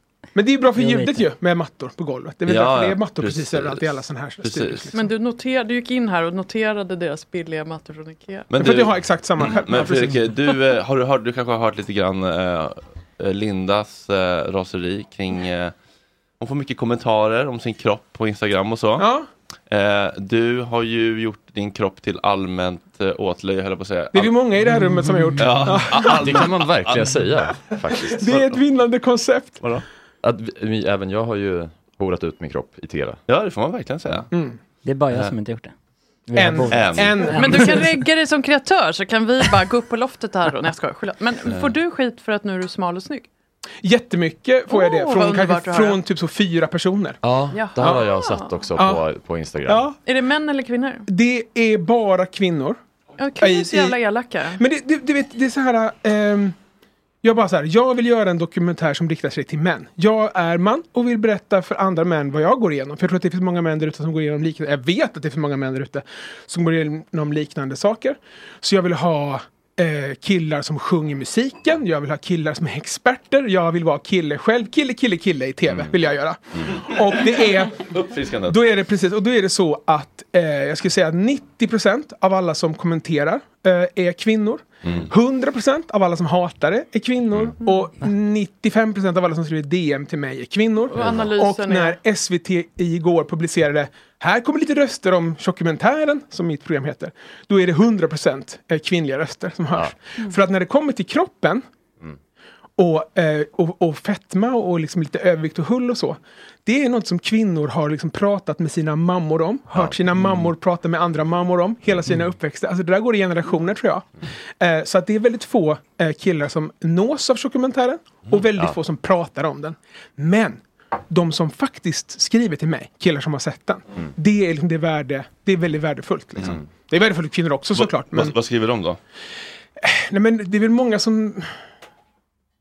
Men det är ju bra för Jo, ljudet lite. ju med mattor på golvet. Det är väl Ja, därför det ja, är mattor precis, precis. överallt i alla sådana här Precis. studios. Liksom. Men du, noterade, du gick in här och noterade deras billiga mattor från IKEA. för Men att du- Mm, jag har exakt samma själv. Ja, Men precis. Fredrik, du, eh, har du, hört, du kanske har hört lite grann eh, eh, Lindas eh, raseri kring... Eh, hon får mycket kommentarer om sin kropp på Instagram och så. Eh, du har ju gjort din kropp till allmänt eh, åtlöje, höll jag på att säga. Det är vi många i det här rummet som har gjort. Ja. Det kan man verkligen säga faktiskt. Det är ett vinnande koncept. Vadå? Att vi- vi, även jag har ju horat ut min kropp i tv. Ja, det får man verkligen säga. Det är bara jag Eh. som inte gjort det. En- en. En. Men du kan regga dig som kreatör så kan vi bara gå upp på loftet här då. Nej jag skojar, skylla. Men Nej. får du skit för att nu är du smal och snygg? Jättemycket får jag Åh, det. vad Från, underbart kanske, att höra. från typ så fyra personer. Ja, det här Ja. har jag Ah. sett också Ja. på, på Instagram. Ja, Är det män eller kvinnor? det är bara kvinnor. Ja, kvinnor är så I- i- jävla elaka. Men det, det, du vet, det är så här... ehm, jag bara så här, jag vill göra en dokumentär som riktar sig till män. Jag är man och vill berätta för andra män vad jag går igenom. För jag tror att det finns många män där ute som går igenom liknande. Jag vet att det är för många män där ute som går igenom liknande saker. Så jag vill ha eh, killar som sjunger musiken. Jag vill ha killar som är experter. Jag vill vara kille själv. Kille, kille, kille i tv vill jag göra. Och det är... Mm. Uppfriskande. Då är det precis, och då är det så att eh, jag skulle säga att 90% av alla som kommenterar eh, är kvinnor. 100% av alla som hatar det är kvinnor och 95% av alla som skriver DM till mig är kvinnor. Och analysen Och när SVT igår publicerade här kommer lite röster om dokumentären som mitt program heter. Då är det 100% eh, kvinnliga röster som hörs. För att när det kommer till kroppen Mm. och, eh, och, och fetma och liksom lite övervikt och hull och så. Det är något som kvinnor har liksom pratat med sina mammor om, hört sina mammor prata med andra mammor om, hela sina uppväxter. Alltså det där går i generationer tror jag. Eh, så att det är väldigt få eh, killar som nås av dokumentären och väldigt Ja. få som pratar om den. Men de som faktiskt skriver till mig, killar som har sett den, det, är liksom det, värde, det är väldigt värdefullt. Liksom. Det är värdefullt för kvinnor också såklart. Vad- Men, Vad skriver de då? nej, men det är väl många som